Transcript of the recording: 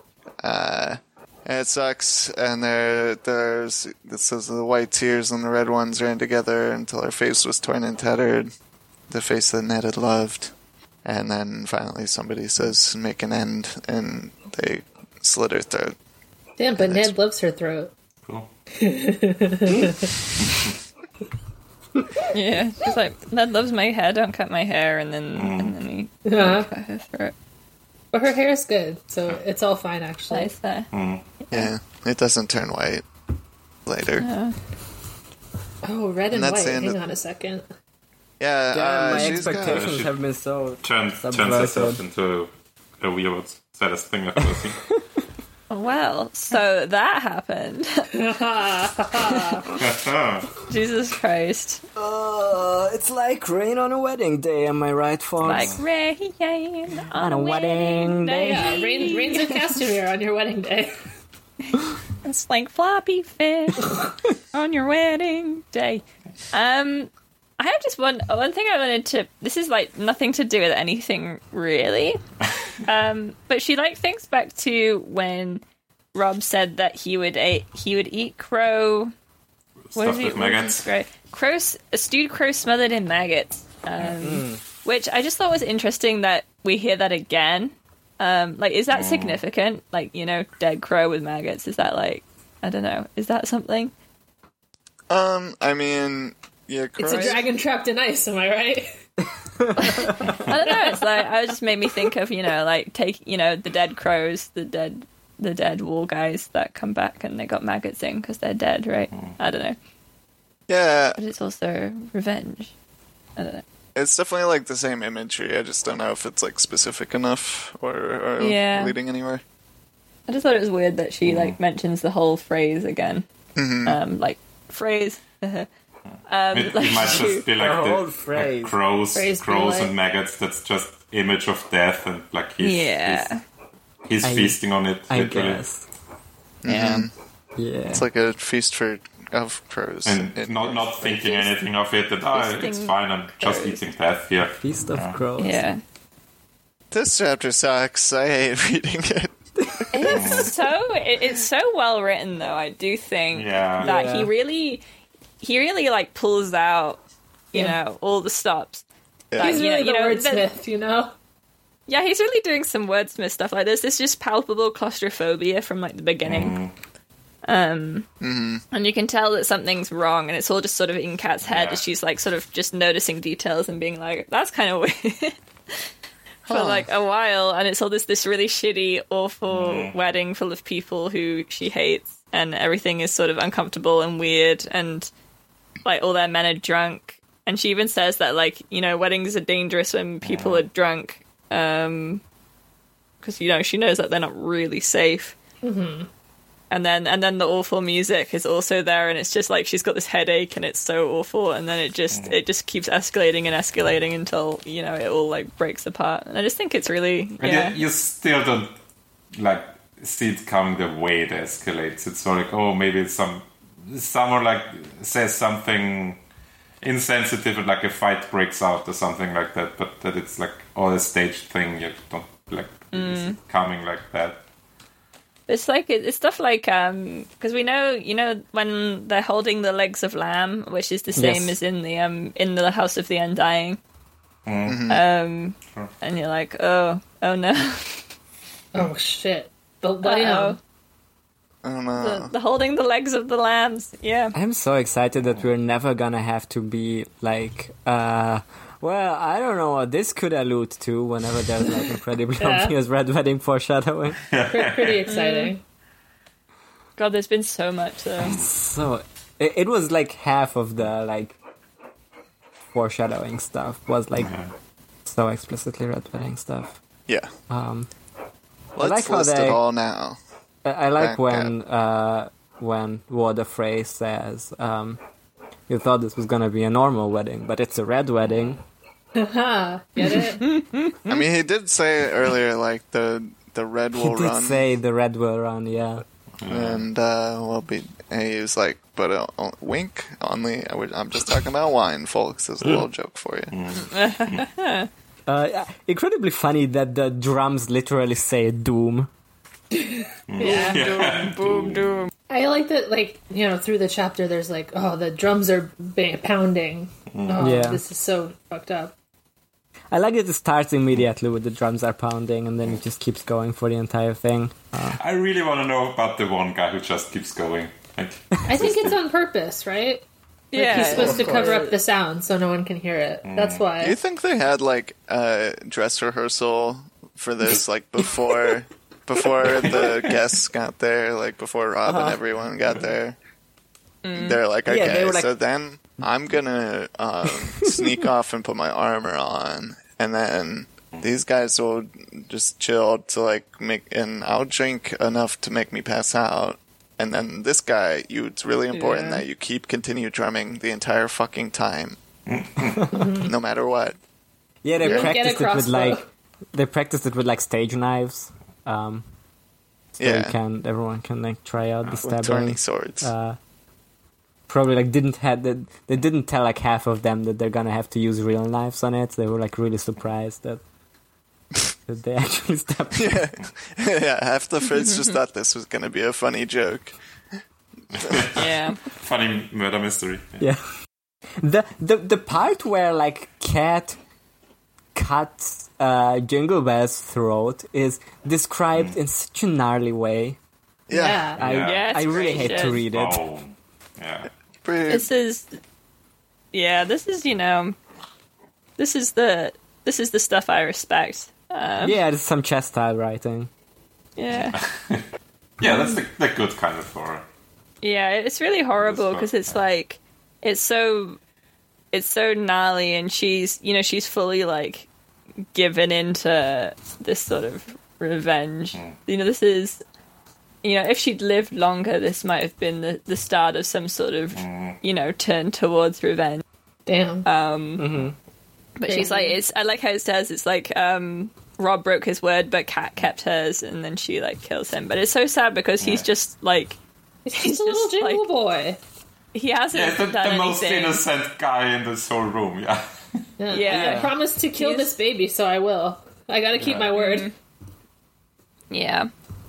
uh, and it sucks and there there's it says the white tears and the red ones ran together until her face was torn and tattered the face that ned had loved and then finally somebody says make an end and they slit her throat Damn, but that's- Ned loves her throat. Cool. Yeah, she's like Ned loves my hair. Don't cut my hair, and then and then he Uh-huh. cut her throat. But her hair's good, so it's all fine actually. Nice there. yeah it doesn't turn white later Oh, red and, And that's white. the end Hang of- on a second. yeah, uh, my she's got- expectations she- have been so Turn, turns Subverted. herself into a weird saddest thing I've ever seen. Well, so that happened. Jesus Christ. Uh, it's like rain on a wedding day, am I right, Like Fox? rain on a a wedding wedding day. day. Yeah, Uh, rain, rains of Castamere on your wedding day. It's like floppy fish on your wedding day. Um, I have just one one thing I wanted to. This is like nothing to do with anything really. Um, but she like thinks back to when Rob said that he would eat, he would eat crow. What Stuffed did he- with what did he maggots. describe? Crow, s- a stewed crow smothered in maggots. Um, Which I just thought was interesting that we hear that again. Um, like, is that significant? Like, you know, dead crow with maggots. Is that like, I don't know, is that something? Um, I mean, yeah, It's a Crow- dragon trapped in ice, am I right? I don't know. It's like I just made me think of you know like take you know the dead crows, the dead the dead wall guys that come back and they got maggots in because they're dead, right? Hmm. I don't know, yeah, but it's also revenge. I don't know. it's definitely like the same imagery. I just don't know if it's like specific enough or, or Yeah. leading anywhere. I just thought it was weird that she Hmm. like mentions the whole phrase again, um, like phrase. um, It, it like might she- just be like Her whole the, like phrase. crows, Phrase crows below. and maggots. That's just image of death, and like he's yeah, he's, he's I- feasting on it. I literally. guess. yeah. Yeah. It's like a feast for of crows. and It- not not thinking anything of it. That oh, it's Feasting fine. I'm just crows. eating death here. Feast of Crows. yeah. this chapter sucks. I hate reading it. It's so it, it's so well written though. I do think Yeah. that Yeah. he really he really like pulls out you Yeah. know all the stops. Yeah. That, He's you know- really Uh, you know, the wordsmith, you know? yeah, he's really doing some wordsmith stuff like this. There's just palpable claustrophobia from like the beginning. Um, and you can tell that something's wrong, and it's all just sort of in Cat's head Yeah. as she's like sort of just noticing details and being like, "That's kind of weird." For like a while, and it's all this this really shitty, awful wedding full of people who she hates, and everything is sort of uncomfortable and weird, and like all their men are drunk. And she even says that like you know weddings are dangerous when people are drunk um because you know she knows that they're not really safe and then and then the awful music is also there and it's just like she's got this headache and it's so awful and then it just it just keeps escalating and escalating until you know it all like breaks apart and i just think it's really And yeah you, you still don't like see it coming the way it escalates. It's sort of like oh maybe it's some someone like says something insensitive and like a fight breaks out or something like that. But that it's like oh a staged thing. You don't like it's coming like that. It's like it- it's stuff like um because we know you know when they're holding the legs of lamb, which is the same Yes. as in the um in the House of the Undying. Mm-hmm. Um, and you're like, oh, oh no, Oh shit. The lamb. Uh-oh. I don't know. Uh-huh. the, the holding the legs of the lambs. Yeah, I'm so excited that we're never gonna have to be like, uh, well, I don't know what this could allude to whenever there's like incredibly Yeah. obvious red wedding foreshadowing. Pre- Mm. pretty exciting. God, there's been so much though. Mm. So it, it was like half of the like foreshadowing stuff was like so explicitly red wedding stuff. yeah. Um, Let's like how list they- it all now. I, I like Back when uh, when Water Frey says, um, "You thought this was gonna be a normal wedding, but it's a red wedding." Haha. Get it? I Hmm? mean, he did say earlier, like the the red will Did run, say the red will run, yeah. and uh, will be. And he was like, but uh, uh, wink only. I would- I'm just talking about wine, folks. It's a little joke for you. Uh, yeah, incredibly funny that the drums literally say doom. yeah. Boom, doom. I like that, like, you know, through the chapter, there's like, oh, the drums are ba- pounding. Mm. Oh, Yeah. this is so fucked up. I like that it starts immediately with the drums are pounding and then it just keeps going for the entire thing. I really want to know about the one guy who just keeps going. Like, I think it's on purpose, right? Yeah, He's supposed to cover up the sound so no one can hear it. Mm. That's why. Do you think they had like a dress rehearsal for this, like before before the guests got there, like before Rob and everyone got there? They're like, okay, Uh-huh. Mm-hmm. Yeah, they were like- so then I'm gonna um, sneak off and put my armor on, and then These guys will just chill to like make, and I'll drink enough to make me pass out. And then this guy, you, it's really important Yeah. that you keep continue drumming the entire fucking time, no matter what. Yeah, they Yeah. Get a practiced it with crossbow. like they practiced it with like stage knives. Um, so you Yeah, can everyone can like try out the with stabbing. turning swords. Uh, probably like didn't had that they didn't tell like half of them that they're gonna have to use real knives on it. They were like really surprised that that they actually stabbed. yeah, half the friends just thought this was gonna be a funny joke. Yeah. Funny murder mystery. Yeah. Yeah. The the the part where like cat cuts uh Jingle Bell's throat is described in such a gnarly way. Yeah, I Yeah. Yes, I really hate to gracious. read it. Oh, yeah. pretty- This is Yeah, this is, you know this is the this is the stuff I respect. Um, Yeah, there's some chest style writing. yeah. Yeah, that's the, the good kind of horror. Yeah, it's really horrible because it's like it's so it's so gnarly, and she's you know she's fully like given into this sort of revenge. You know, this is you know if she'd lived longer, this might have been the the start of some sort of you know turn towards revenge. Damn. Uh, But she's like, it's I like how it says it's like um Rob broke his word, but Kat kept hers, and then she like kills him. But it's so sad because he's just like He's a little just jingle like- boy. he hasn't Yeah, the, done the most anything. innocent guy in this whole room. Yeah. Yeah. Yeah. I promised to kill this He's- Mm-hmm. baby, so I will. I gotta keep Yeah. my word. Yeah.